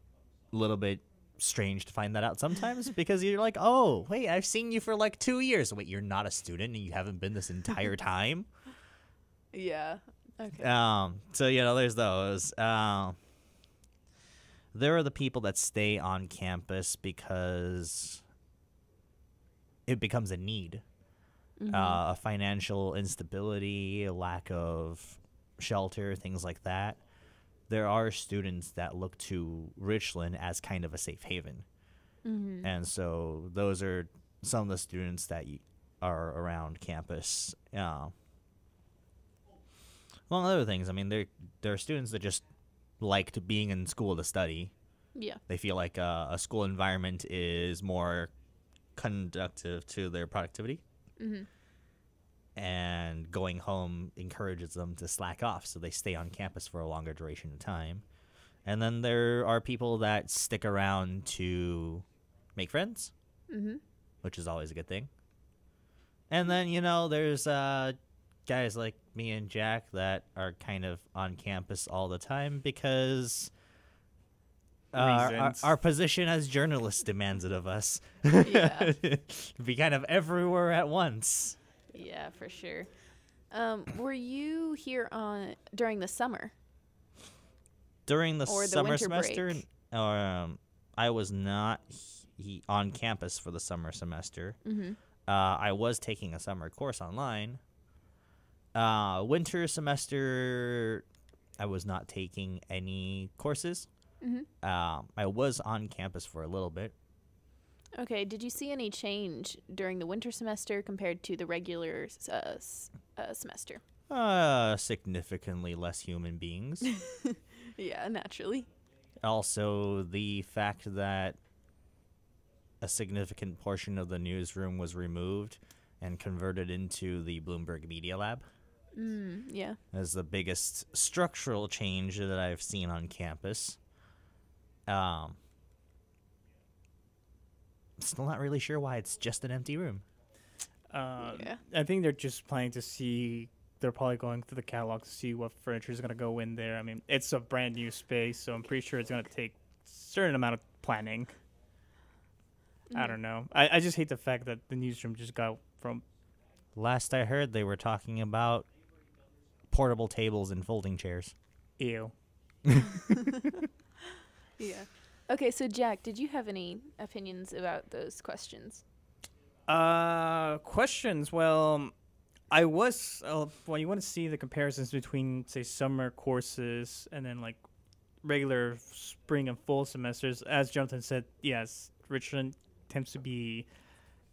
a little bit strange to find that out sometimes because you're like oh wait i've seen you for like two years wait you're not a student and you haven't been this entire time yeah. Okay. um so you know there's those um there are the people that stay on campus because it becomes a need Mm-hmm. uh, a financial instability a lack of shelter things like that there are students that look to richland as kind of a safe haven mm-hmm. and so those are some of the students that are around campus. Uh, among other things, I mean, there there are students that just like to being in school to study. Yeah. They feel like uh, a school environment is more conductive to their productivity, Mm-hmm. and going home encourages them to slack off, so they stay on campus for a longer duration of time. And then there are people that stick around to make friends, Mm-hmm. which is always a good thing. And then, you know, there's uh, guys like me and Jack that are kind of on campus all the time because uh, our, our position as journalists demands it of us. Yeah. Be kind of everywhere at once. Yeah, for sure. Um, were you here on during the summer? During the Or the summer winter semester, break. n- um, I was not he, on campus for the summer semester. Mm-hmm. Uh, I was taking a summer course online. Uh, winter semester, I was not taking any courses. Mm-hmm. Um, I was on campus for a little bit. Okay. Did you see any change during the winter semester compared to the regular uh, s- uh, semester? Uh, significantly less human beings. Yeah, naturally. also, the fact that a significant portion of the newsroom was removed and converted into the Bloomberg Media Lab Mm, yeah. as the biggest structural change that I've seen on campus. Um, still not really sure why it's just an empty room. Uh, Yeah. I think they're just planning to see. They're probably going through the catalog to see what furniture is going to go in there. I mean, it's a brand new space, so I'm pretty sure it's going to take certain amount of planning. I don't know. I, I just hate the fact that the newsroom just got from. Last I heard, they were talking about portable tables and folding chairs. Ew. Yeah. Okay, so Jack, did you have any opinions about those questions? Uh, questions. Well, I was. Uh, well, you want to see the comparisons between, say, summer courses and then like regular spring and fall semesters. As Jonathan said, yes, Richland tends to be